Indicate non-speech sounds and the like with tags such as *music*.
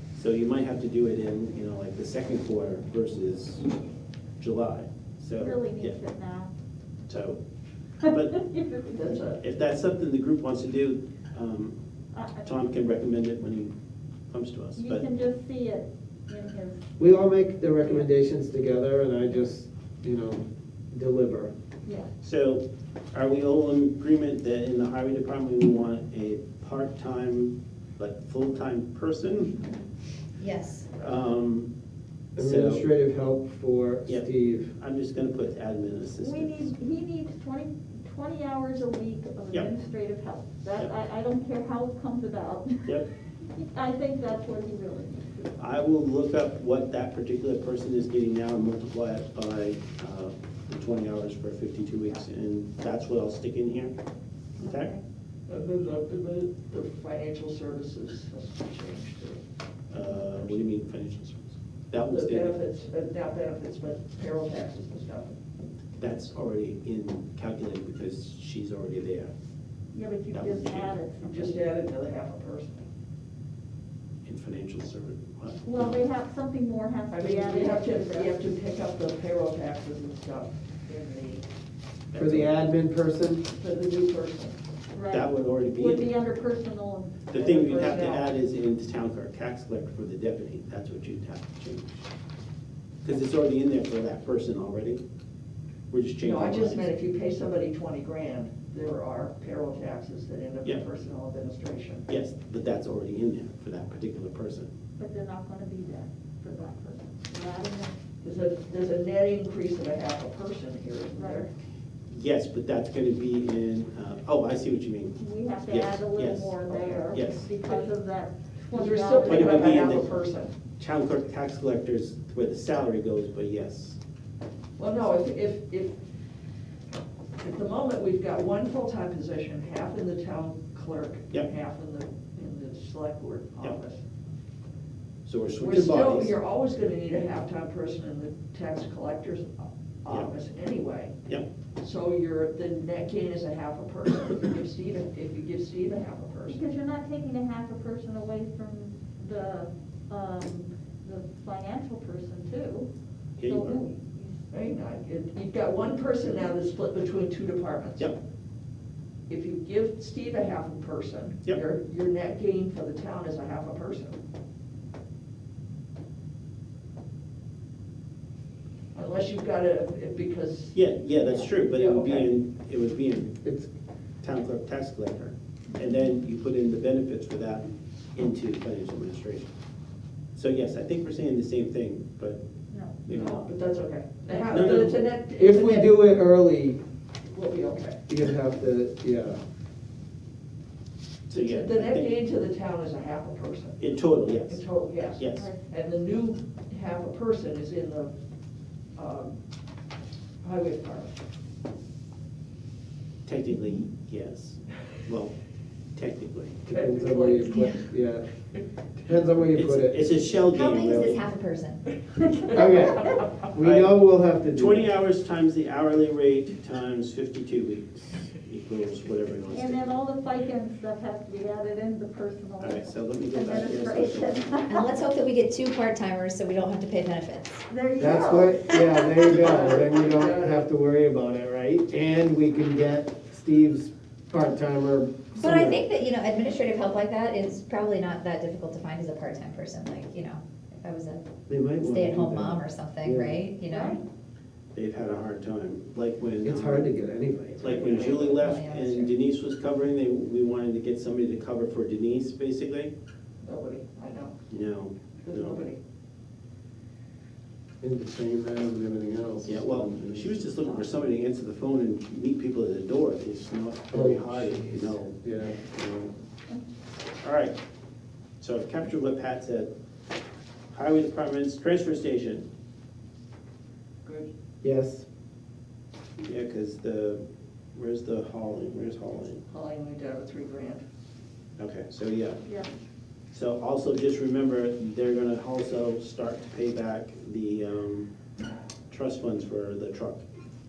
So you might have to do it in, you know, like the second quarter versus July, so. Really yeah, needs it now. So, *laughs* but It really does. if that's something the group wants to do, um, I- I- Tom can recommend it when he comes to us, You but. can just see it in his, We all make the recommendations together and I just, you know, deliver. yeah. So are we all in agreement that in the highway department, we want a part-time, like, full-time person? Yes. Um, So Administrative help for Yep. Steve. I'm just gonna put admin We need, assistant. he needs twenty, twenty hours a week of Yep. administrative help. That, Yep. I, I don't care how it comes about. Yep, *laughs* I think that's what he really needs. I will look up what that particular person is getting now and multiply it by, uh, the twenty hours for fifty-two weeks, and that's what I'll stick in here, okay? That moves up to Uh, the, the financial services, that's what changed to. Uh, what do you mean financial services? That was The the, benefits, but not benefits, but payroll taxes and stuff. that's already in calculated because she's already there. Yeah, but you That just would change. added You something. just added another half a person. In financial service. what? Well, they have, something more has I to mean, be added. you have to, you have to pick up the payroll taxes and stuff in For the admin person, the, for the new person. Right. That would already be, Would be in. under personal, the thing you'd have to Personnel. add is in the town clerk, tax collector for the deputy, that's what you'd have to change. Because it's already in there for that person already. We're just changing. No, I just lines. meant if you pay somebody twenty grand, there are payroll taxes that end up Yeah. in personnel administration. Yes, but that's already in there for that particular person. but they're not gonna be there for that person. We're adding them. There's a, there's a net increase of a half a person here, isn't there? Right. Yes, but that's gonna be in, uh, oh, I see what you mean. We have to Yes, add a little yes, more there. yes. Because of that Because twenty we're still dollars. But it picking would up a be in half a the- person. Town clerk, tax collectors, where the salary goes, but yes. Well, no, if, if, if, at the moment, we've got one full-time position, half in the town clerk, Yep. and half in the, in the select board Yep. office. So we're We're switching still, bodies. you're always gonna need a half-time person in the tax collector's o- office anyway. Yep, So you're, the net gain is a half a person, if you give Steve, a- if you give Steve a half a person. Because you're not taking a half a person away from the, um, the financial person too. here So you Right, now, you- you've got one person now that's split between two departments. Yep. If you give Steve a half a person, Yep. your, your net gain for the town is a half a person. Unless you've got a, because, are. Yeah, yeah, that's true, but Yeah, it would be okay. in, it would be in it's, town clerk tax collector, and then you put in the benefits for that into financial administration. So yes, I think we're saying the same thing, but No. maybe no, not. but that's okay. The half- No, no. but it's a net. it's if a we net- do it early, We'll be okay. you have to, yeah. So yeah, The I net think- gain to the town is a half a person, In total, in yes, total, yes. yes, And the new half a person is in the um, highway department. technically, yes, well, technically. Depends on where you put, yeah. Depends on where you It's- put it. It's a shell game. How big is this really. half a person? Okay. We know we'll have to do. Twenty hours times the hourly rate times fifty-two weeks equals whatever it wants to And be. then all the FICA and stuff has to be added in the personal. All right, so let me go back here. Administration. And let's hope that we get two part-timers so we don't have to pay benefits. *laughs* There you go. That's what, yeah, *laughs* there you go, then you don't have to worry about it, right? And we can get Steve's part-timer. But I somewhere. think that, you know, administrative help like that is probably not that difficult to find as a part-time person, like, you know, if I was a They might wanna do stay-at-home that. mom or something, Yeah. right, you Right. know? They've had a hard time, like when. It's um, hard to get anybody. Like when Julie left Yeah, that's and true. Denise was covering, they, we wanted to get somebody to cover for Denise, basically. *laughs* Nobody, I know, No, there's nobody. In between that and everything else. yeah, well, she was just looking for somebody to answer the phone and meet people at the door, it's not very Oh, hard, you know. Yeah, you know. All right, so I've captured what Pat said. Highway departments, transfer station, Good. yes, yeah, because the, where's the hauling, where's hauling? Holly only down to three grand. Okay, so yeah, Yeah. so also just remember, they're gonna also start to pay back the, um, trust funds for the truck.